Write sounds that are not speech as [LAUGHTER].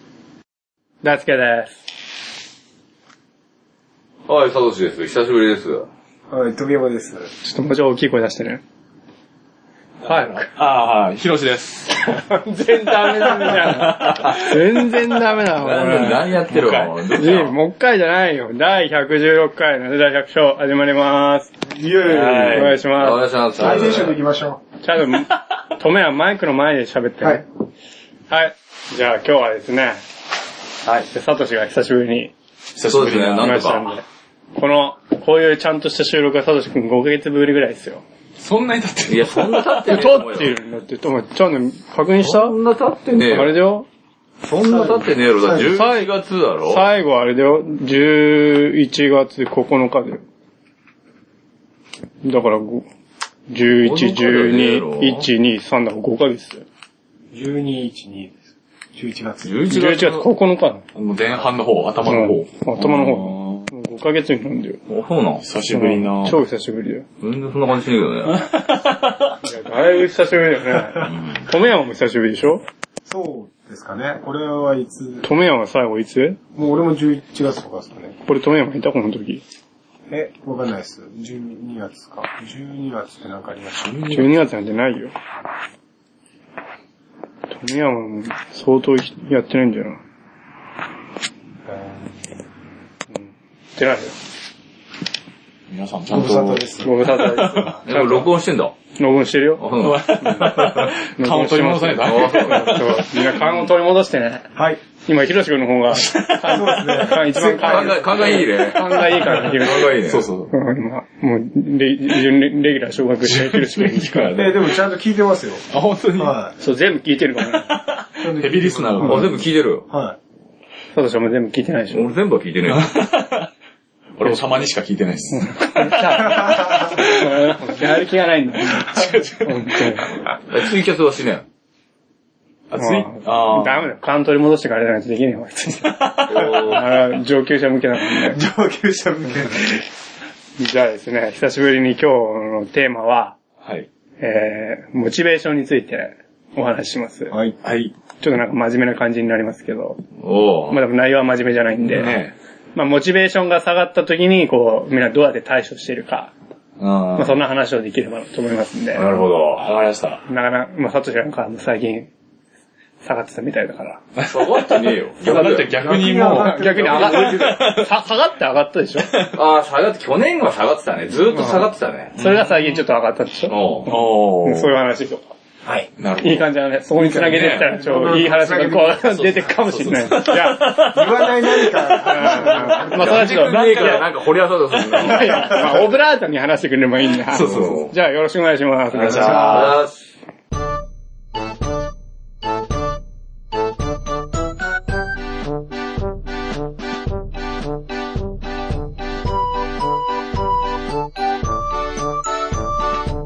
大輔です。はい、サトシです。久しぶりです。はい、富山です。ちょっともうちょい大きい声出してね。はい。ああ、ひろしです。全然ダメなんじゃん。 [LAUGHS] 全然ダメだ、ほ何ら。何やってるものどうしいいたもう一回じゃないよ。第116回の第100章始まります。イェーイ。はいお願いしあおま願いします。最前週で行きましょす。ちゃんと、止めはマイクの前で喋ってう。ねはい。はい。じゃあ今日はですね、はい。サトシが久しぶりに久そうですね、来なまんしとたんかで。。この、こういうちゃんとした収録はサトシくん5ヶ月ぶりぐらいですよ。そんなにだっていや、そんな経ってねえと思う撮よってるんだって、ちょっと確認したそんな経ってねえあれよ。だよ。そんな経ってねえよ。だって最11月だろ最後あれだよ。11月9日だよ。だから5、11、12、1、2、3だから5ヶ月だよ。 12、12です。11月。 11 11月の9日もう前半の方、頭の方。うん頭の方。もう5ヶ月になるんだよ。あそうなん久しぶりな超久しぶりだよ。全然そんな感じしねえけどね。だいぶ久しぶりだよね。富山も久しぶりでしょそうですかね。これはいつ、富山最後いつもう俺も11月とかですかね。これ富山いたこの時。え、わかんないです。12月か。12月ってなんかありました12月なんてないよ。富山も相当やってないんだよな。ってないよ。 [LAUGHS] 皆さんちゃごん無沙汰とで、す。ご無沙汰です。え、これ録音してんだ。ログインしてるあ、よ。そうなんだ。顔を取り戻さないと。あそうなんだそうみんな勘を取り戻してね。はい。今、ヒロシ君の方が、勘一番勘考え、考えいいね。勘がいいからね、ヒロシ考えいいね。そうそう。君。うん今、もう、レ準レレギュラー昇格して、ヒロシ君に聞くからね。え、でもちゃんと聞いてますよ。あ、本当にはそう、全部聞いてるからね。 [LAUGHS] ヘビーリスナーあ、が。全部聞いてるよ。い。 [LAUGHS] はサトシはもう全部聞いてないでしょ。俺全部は聞いてねえよ。 [LAUGHS] 俺もたまにしか聞いてないです。 [LAUGHS] やる気がないんだよ。本当にえツイキャスはしねあ、つい、ああ。ダメだよ。勘取り戻してからじゃないとできねえよ、 [LAUGHS] え。お [LAUGHS] ーあれは上級者向けだもんねい。。上級者向け。じゃあですね、久しぶりに今日のテーマは、はい。えー、モチベーションについてお話しします。ちょっはい。はい。となんか真面目な感じになりますけど、おまあでー。も内容は真面目じゃないんで、ねまあモチベーションが下がった時に、こう、みんなどうやって対処しているか、あまああ。そんな話をできればと思いますんで、ななるほど。わかりました。かなか、まあサトシなんか最近、下がってたみたいだから。下がってねえよ。 [LAUGHS] だって逆にもう、逆に上がっ [LAUGHS] さ下がって上がったでしょああ、下がって、去年は下がってたね。ずーっと下がってたね。それが最近ちょっと上がったでしょ、おおううんそういうー。話でしょはい。なるほいいど。感じだね。そこに繋げてったら、ちょ、いい話がこう、出てくかもしれない。じゃ言わない何か。あ、まあ、それはちょっと、ねえからなんか掘り当たそうとするいやいやな。まあ、オブラートに話してくれればいいんだ。そうそうそう。じゃあ、よろしくお願いします。願いしますあ